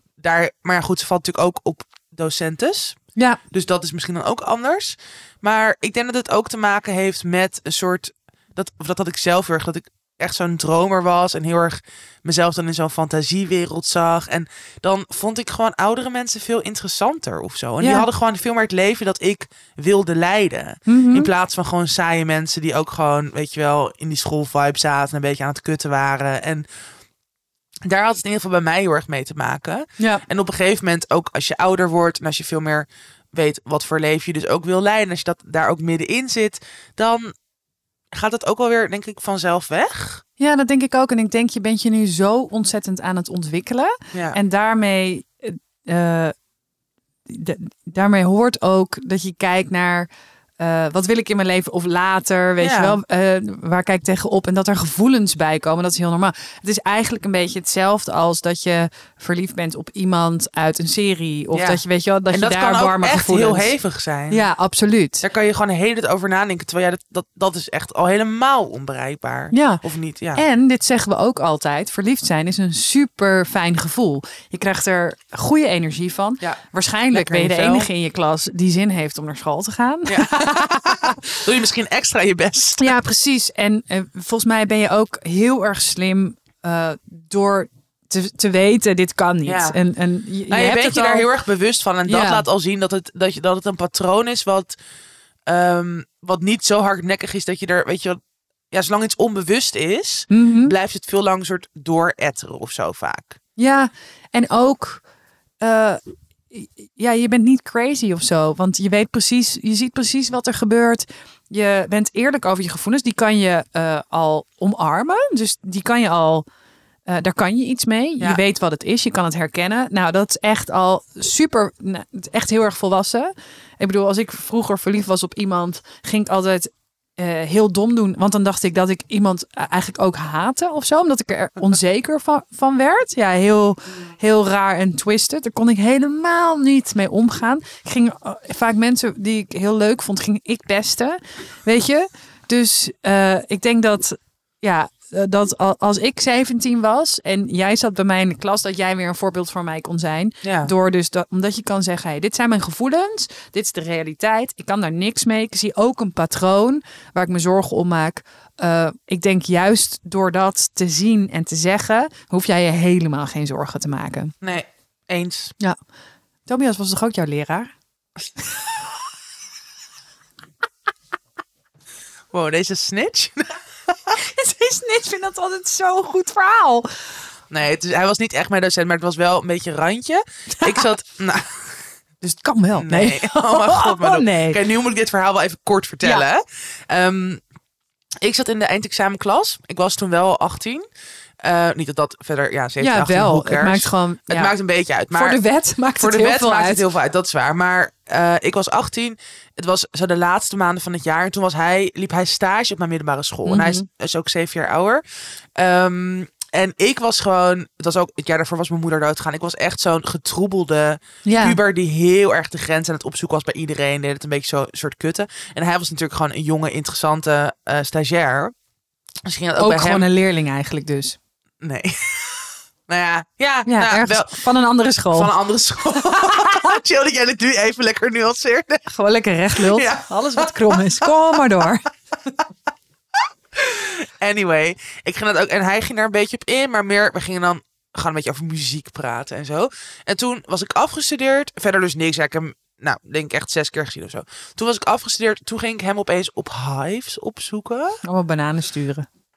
Daar, maar ja, goed, ze valt natuurlijk ook op docentes. Ja. Dus dat is misschien dan ook anders. Maar ik denk dat het ook te maken heeft met een soort. Dat, of dat had ik zelf heel erg. Dat ik echt zo'n dromer was. En heel erg mezelf dan in zo'n fantasiewereld zag. En dan vond ik gewoon oudere mensen veel interessanter of zo. En die hadden gewoon veel meer het leven dat ik wilde leiden. Mhm. In plaats van gewoon saaie mensen die ook gewoon, weet je wel, in die schoolvibe zaten. En een beetje aan het kutten waren. En daar had het in ieder geval bij mij heel erg mee te maken. Ja. En op een gegeven moment, ook als je ouder wordt en als je veel meer weet wat voor leven je dus ook wil leiden, als je dat daar ook middenin zit, dan gaat het ook wel weer, denk ik, vanzelf weg. ja, dat denk ik ook. En ik denk, je bent je nu zo ontzettend aan het ontwikkelen. Ja. En daarmee, eh, eh, daarmee hoort ook dat je kijkt naar eh, wat wil ik in mijn leven of later, weet Ja. je wel, eh, waar kijk ik tegenop en dat er gevoelens bij komen. Dat is heel normaal. Het is eigenlijk een beetje hetzelfde als dat je verliefd bent op iemand uit een serie of Ja. dat je weet je wel dat en je dat daar kan ook warme echt gevoelens. heel hevig zijn. Ja, absoluut. Daar kan je gewoon hele tijd over nadenken, terwijl ja, dat, dat, dat is echt al helemaal onbereikbaar. Ja. Of niet, ja. En dit zeggen we ook altijd: verliefd zijn is een super fijn gevoel. Je krijgt er goede energie van. Ja. Waarschijnlijk Lekker ben je de enige in je klas die zin heeft om naar school te gaan. Ja, Doe je misschien extra je best. precies. En eh, volgens mij ben je ook heel erg slim eh, door te, te weten: dit kan niet. Ja. En, en je, Nou, je, hebt bent het je al- daar heel erg bewust van. En dat Ja. laat al zien dat het, dat, je, dat het een patroon is wat, ehm, wat niet zo hardnekkig is dat je er, weet je ja, zolang iets onbewust is, Mhm. blijft het veel lang soort dooretteren of zo vaak. Ja, en ook. eh, ja, je bent niet crazy of zo. Want je weet precies, je ziet precies wat er gebeurt. Je bent eerlijk over je gevoelens. Die kan je eh, al omarmen. Dus die kan je al. eh, daar kan je iets mee. Ja. Je weet wat het is. Je kan het herkennen. Nou, dat is echt al super. nou, echt heel erg volwassen. Ik bedoel, als ik vroeger verliefd was op iemand, ging ik altijd eh, heel dom doen. Want dan dacht ik dat ik iemand eigenlijk ook haatte of zo. Omdat ik er onzeker van, van werd. Ja, heel, heel raar en twisted. Daar kon ik helemaal niet mee omgaan. Ik ging eh, vaak mensen die ik heel leuk vond, ging ik pesten. Weet je? Dus eh, ik denk dat, ja, dat al- als ik 17 was en jij zat bij mij in de klas, dat jij weer een voorbeeld voor mij kon zijn. Ja. Door dus dat, omdat je kan zeggen, hey, dit zijn mijn gevoelens, dit is de realiteit, ik kan daar niks mee. Ik zie ook een patroon waar ik me zorgen om maak. Eh, ik denk juist door dat te zien en te zeggen, hoef jij je helemaal geen zorgen te maken. Nee, eens. Ja. Tobias was toch ook jouw leraar? Wow, deze snitch. Ik vind dat altijd zo'n goed verhaal. Nee, het is, hij was niet echt mijn docent, maar het was wel een beetje randje. Ik zat... Nou, Dus het kan wel. nee. Nee. Oh mijn god. maar Oh, nee. Oké, nu moet ik dit verhaal wel even kort vertellen. Ehm, ik zat in de eindexamenklas. Ik was toen wel 18. Eh, niet dat dat verder... Ja, 17, Ja, 18, wel. Het maakt gewoon... Het ja. maakt een beetje uit. Maar voor de wet maakt voor het de heel wet veel maakt uit. het heel veel uit, dat is waar. Maar eh, ik was 18. Het was zo de laatste maanden van het jaar. En toen was hij, liep hij stage op mijn middelbare school. En hij is, Mhm. is ook zeven jaar ouder. Ehm, en ik was gewoon, het was ook, het jaar daarvoor was mijn moeder doodgegaan. Ik was echt zo'n getroebelde Ja. puber die heel erg de grens aan het opzoeken was bij iedereen. Deed het een beetje zo een soort kutten. En hij was natuurlijk gewoon een jonge, interessante eh, stagiair. Misschien dat ook, Ook bij gewoon hem. een leerling eigenlijk dus. Nee. nou ja, ja, Ja, nou, wel van een andere school. van een andere school. Chill dat jij het nu even lekker nuanceerde. Gewoon lekker recht lult. Ja. Alles wat krom is. Kom maar door. Anyway, ik ging dat ook. En hij ging daar een beetje op in, maar meer. We gingen dan gewoon een beetje over muziek praten en zo. En toen was ik afgestudeerd. Verder dus niks. Ja, ik heb hem, nou, denk ik echt zes keer gezien of zo. Toen was ik afgestudeerd. Toen ging ik hem opeens op Hives opzoeken. Allemaal bananen sturen.